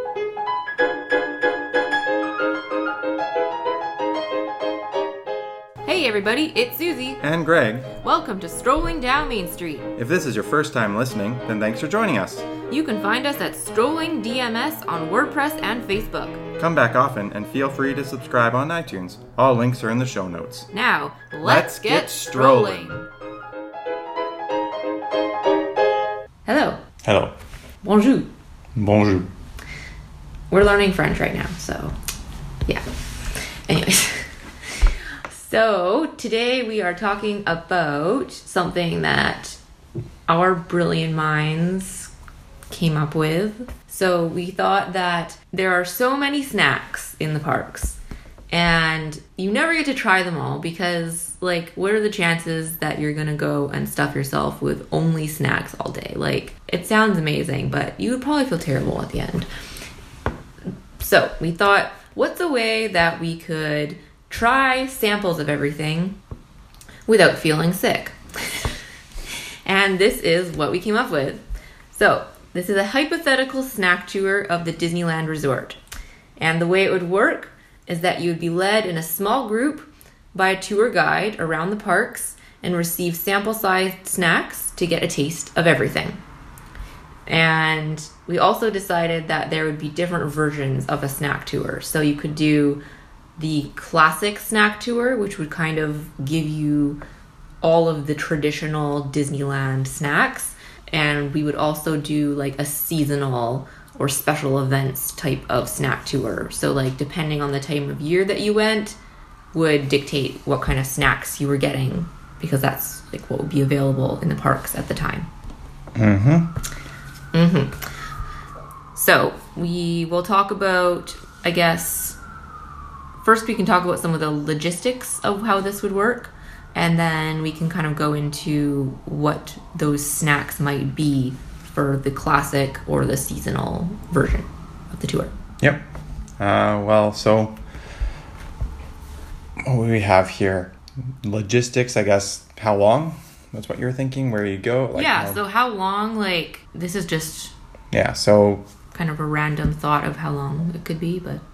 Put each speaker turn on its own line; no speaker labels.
Hey everybody, it's Susie.
and Greg.
Welcome to Strolling Down Main Street.
If this is your first time listening, then thanks for joining us.
You can find us at Strolling DMS on WordPress and Facebook.
Come back often and feel free to subscribe on iTunes. All links are in the show notes.
Now, let's,
Let's
get,
get
strolling.
strolling.
Hello.
Hello.
Bonjour.
Bonjour.
We're learning French right now, so yeah. Anyways. So, today we are talking about something that our brilliant minds came up with. So, we thought that there are so many snacks in the parks, and you never get to try them all because, like, what are the chances that you're gonna go and stuff yourself with only snacks all day? Like, it sounds amazing, but you would probably feel terrible at the end. So we thought, what's a way that we could try samples of everything without feeling sick? and this is what we came up with. So this is a hypothetical snack tour of the Disneyland Resort. And the way it would work is that you would be led in a small group by a tour guide around the parks and receive sample sized snacks to get a taste of everything. And we also decided that there would be different versions of a snack tour. So you could do the classic snack tour, which would kind of give you all of the traditional Disneyland snacks. And we would also do like a seasonal or special events type of snack tour. So, like, depending on the time of year that you went, would dictate what kind of snacks you were getting because that's like what would be available in the parks at the time. So we will talk about, I guess, first we can talk about some of the logistics of how this would work, and then we can kind of go into what those snacks might be for the classic or the seasonal version of the tour.
Yep. Uh, well, so what do we have here? Logistics, I guess. How long? That's what you're thinking. Where you go? Like
yeah,
how-
so how long, like, this is just
yeah. So
kind of a random thought of how long it could be, but